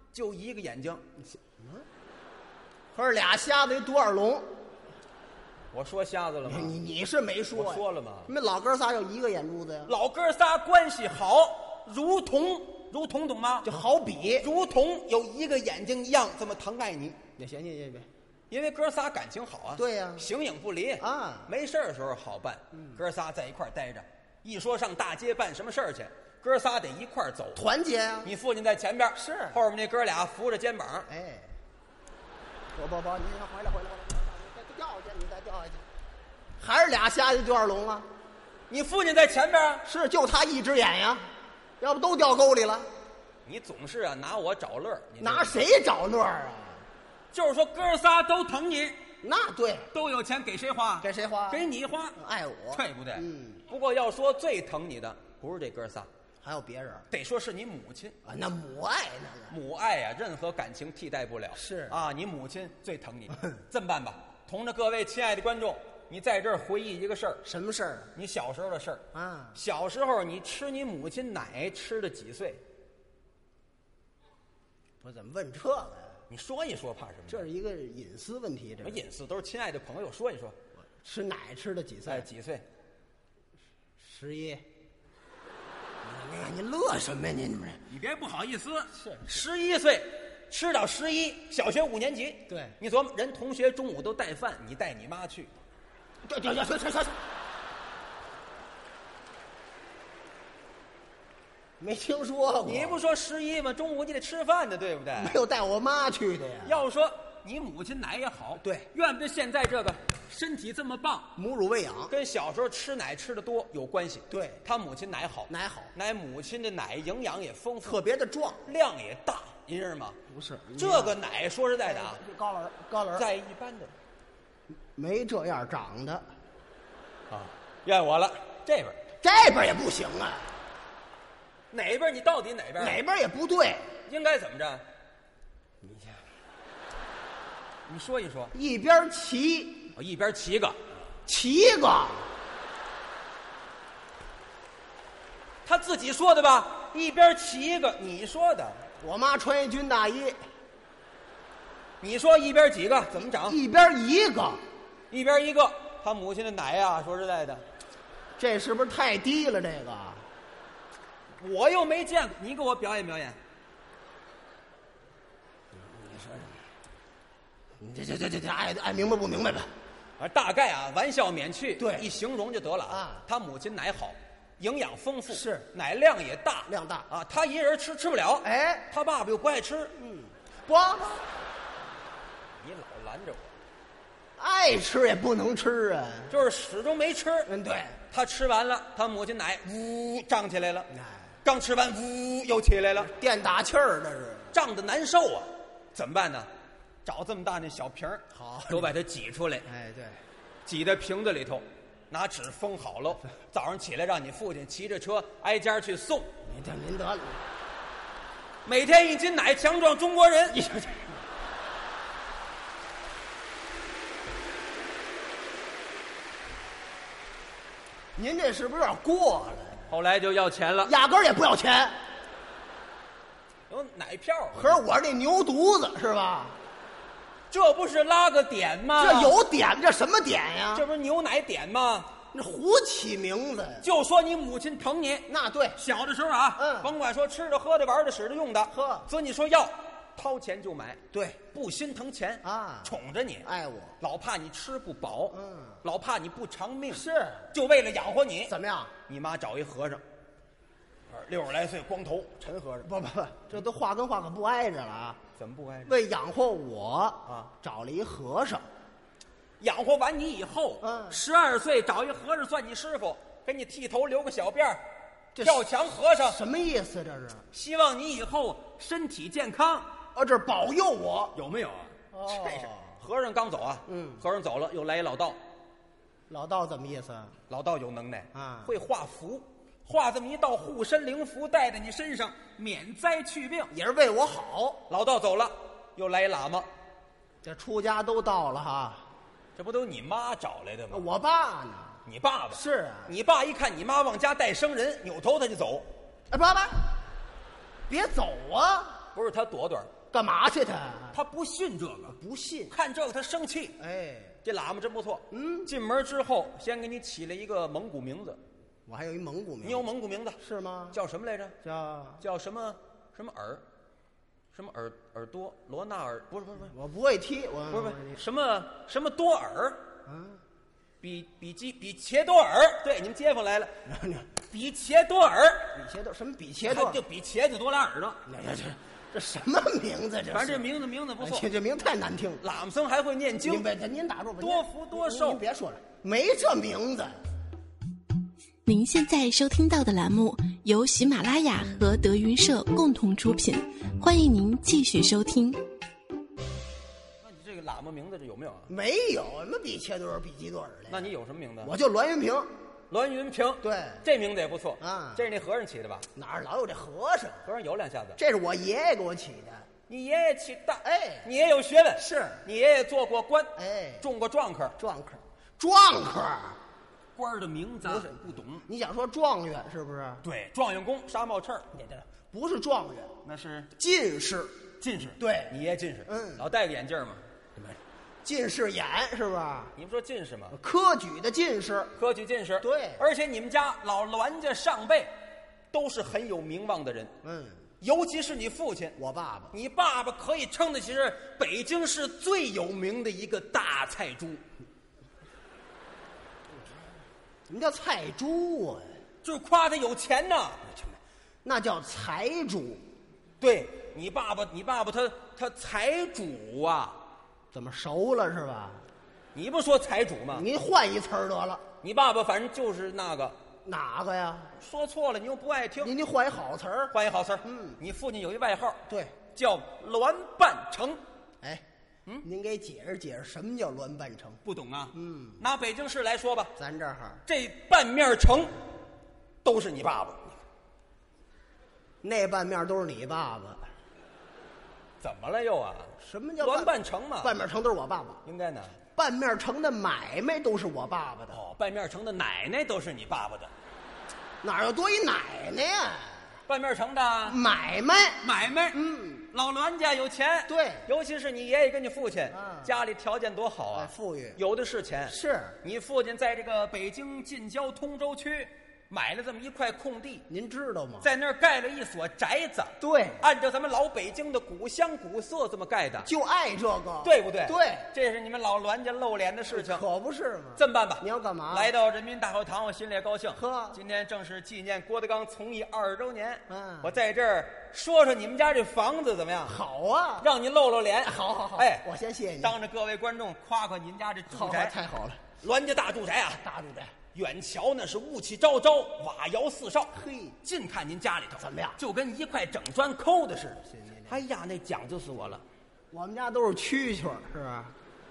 就一个眼睛，可是俩瞎子有独耳聋，我说瞎子了你吗？你是没说呀我说了吗什么老哥仨有一个眼珠子呀？老哥仨关系好，如同如同懂吗？就好比，如同有一个眼睛一样这么疼爱你，别行行行别，因为哥仨感情好啊。对呀形影不离啊没事儿的时候好办，哥仨在一块儿待着，一说上大街办什么事儿去，哥仨得一块儿走。团结呀、你父亲在前边儿，是后面那哥俩扶着肩膀，哎，不不不，你看回来回来回来，再掉下去，你再掉下去，还是俩瞎子就二聋啊？你父亲在前边儿，是，就他一只眼呀，要不都掉沟里了，你总是啊拿我找乐儿，你知道吗拿？谁找乐儿啊？就是说哥仨都疼你，那对，都有钱给谁花？给谁花给你花，爱我，对不对？嗯，不过要说最疼你的，不是这哥仨，还有别人啊？得说是你母亲。那母爱那个母爱呀、任何感情替代不了。是啊，你母亲最疼你。 这么办吧，同着各位亲爱的观众，你在这儿回忆一个事儿，什么事儿你小时候的事儿。啊？小时候你吃你母亲奶吃的几岁？不是怎么问这个呀？你说一说，怕什么？这是一个隐私问题，这什么是隐私？都是亲爱的朋友，说一说，吃奶吃的几岁？在几岁？十一。你看你乐什么呀？你们你别不好意思，是十一岁。吃到十一，小学五年级。对你琢磨，人同学中午都带饭，你带你妈去，这这这这这这，没听说过，你不说十一吗？中午你得吃饭的，对不 对？没有带我妈去的呀？要说你母亲奶也好，对怨不得现在这个身体这么棒，母乳喂养，跟小时候吃奶吃的多有关系。对他母亲奶好，奶好奶母亲的奶营养也丰富，特别的壮。量也大，您知道吗？不是这个奶说实在的啊，高老师，高老师在一般的没这样长的，啊，怨我了。这边这边也不行啊，哪边？你到底哪边？哪边也不对，应该怎么着？你说一说，一边骑我哦一边骑个，骑个，他自己说的吧？一边骑个，你说的，我妈穿一军大衣，你说一边几个？怎么长？一边一个，一边一个，他母亲的奶呀、说实在的，这是不是太低了？这个我又没见过，你给我表演表演。你这这这这这爱爱明白不明白吧？啊，大概啊，玩笑免去，对一形容就得了啊他母亲奶好，营养丰富，是奶量也大，量大啊，他一人吃吃不了，，哎，他爸爸又不爱吃，不，你老拦着我，爱吃也不能吃啊。就是始终没吃。嗯，对，他吃完了，他母亲奶呜胀起来了，哎，刚吃完呜又起来了，电打气儿这是。胀得难受啊，怎么办呢？找这么大那小瓶儿，好都把它挤出来，哎，对，挤在瓶子里头，拿纸封好喽。早上起来让你父亲骑着车挨家去送，您这您得了，每天一斤奶，强壮中国人。你这这您这是不是有点过了？后来就要钱了，压根儿也不要钱，有奶票啊，可是我这牛犊子是吧？这不是拉个点吗？这，有点，这什么点呀？这不是牛奶点吗？这胡起名字呀？就说你母亲疼你，那对，小的时候啊，嗯甭管说吃的、喝的、玩的、使的、用的，呵所以你说要，掏钱就买，对，不心疼钱啊宠着你，爱我老怕你吃不饱，嗯老怕你不偿命，是就为了养活你，怎么样？你妈找一和尚，呃六十来岁光头陈和尚，不不不，这都话跟话可不挨着了啊！怎么不挨着？为养活我啊，找了一和尚，养活完你以后，嗯十二岁找一和尚算你师傅，给你剃头留个小辫儿，这跳墙和尚，什么意思？这是？希望你以后身体健康，哦，这保佑我有没有啊？哦这是和尚刚走啊，嗯和尚走了，又来一老道，老道怎么意思？啊？老道有能耐啊会画符，画这么一道护身灵符，带在你身上，免灾去病。也是为我好。老道走了，又来一喇嘛，这出家都到了哈，这不都你妈找来的吗？我爸呢？你爸爸是啊，你爸一看你妈往家带生人，扭头他就走，哎，爸爸，别走啊！不是他躲躲，干嘛去他？他不信这个，不信。看这个他生气，哎，这喇嘛真不错。嗯，进门之后，先给你起了一个蒙古名字，我还有一蒙古名，你有蒙古名字是吗？叫什么来着？叫叫什么什么耳，什么耳耳朵罗纳尔？不是不是不是我不会踢，我不是不是什么什么多尔？啊，比比基比切多尔？对，你们街坊来了，然 后呢，比切多尔，比切豆什么比切豆他？就比茄子多俩耳朵。那这这这什么名字？这反正这是名字名字不哎这错，这名太难听了。喇嘛僧还会念您经。别，您打住吧，您多福多寿您您别说了，没这名字。您现在收听到的栏目由喜马拉雅和德云社共同出品，欢迎您继续收听。那你这个喇嘛名字这有没有啊？没有什么比切多尔、比基多尔的。那你有什么名字？我就栾云平，栾云平。对这名字也不错啊这是那和尚起的吧？哪儿老有这和尚？和尚有两下子。这是我爷爷给我起的。你爷爷起的，哎你也有学问，是你爷爷做过官，哎中过状科，壮客，壮客，官儿的名字咱不懂。你想说状元是不是？对，状元公沙帽敎儿，不是状元，那是近视，进士。对你爷爷进士，嗯老戴个眼镜嘛。近视眼是不是？你不说进士吗？科举的进士，科举进士。对而且你们家老栾家上辈都是很有名望的人，嗯，尤其是你父亲，我爸爸，你爸爸可以称得起是北京市最有名的一个大菜猪，什么叫菜猪啊？就是夸他有钱呐。那叫财主，对你爸爸，你爸爸他他财主啊，怎么熟了是吧？你不说财主吗？您换一词儿得了，你爸爸反正就是那个，哪个呀？说错了你又不爱听，您您换一好词儿。换一好词儿。嗯你父亲有一外号对，叫栾半城，哎，嗯，您给解释解释什么叫栾半城？不懂啊？嗯，拿北京市来说吧，咱这儿这半面城都是你爸爸，那半面都是你爸爸，怎么了又啊？什么叫栾半城嘛？半面城都是我爸爸，应该呢。半面城的买卖都是我爸爸的，哦，半面城的奶奶都是你爸爸的，哪有多一奶奶呀？半面城的买卖，买卖，嗯，老栾家有钱，对尤其是你爷爷跟你父亲，啊家里条件多好啊，哎富裕有的是钱。是你父亲在这个北京近郊通州区买了这么一块空地，您知道吗？在那儿盖了一所宅子，对，按照咱们老北京的古香古色这么盖的，就爱这个，对不对？对，这是你们老栾家露脸的事情。可不是嘛。这么办吧，你要干嘛来到人民大会堂，我心里也高兴。呵今天正是纪念郭德纲从艺二十周年。嗯我在这儿说说你们家这房子怎么样，好啊，让您露露脸。好好好，哎，我先谢谢您，当着各位观众夸夸您家这好住好宅，太好了，栾家大住宅啊！大住宅，远瞧那是雾气昭昭，瓦窑四少。嘿近看您家里头怎么样就跟一块整砖抠的似的谢谢您。哎呀，那讲究死我了！我们家都是蛐蛐儿，是吧？嗯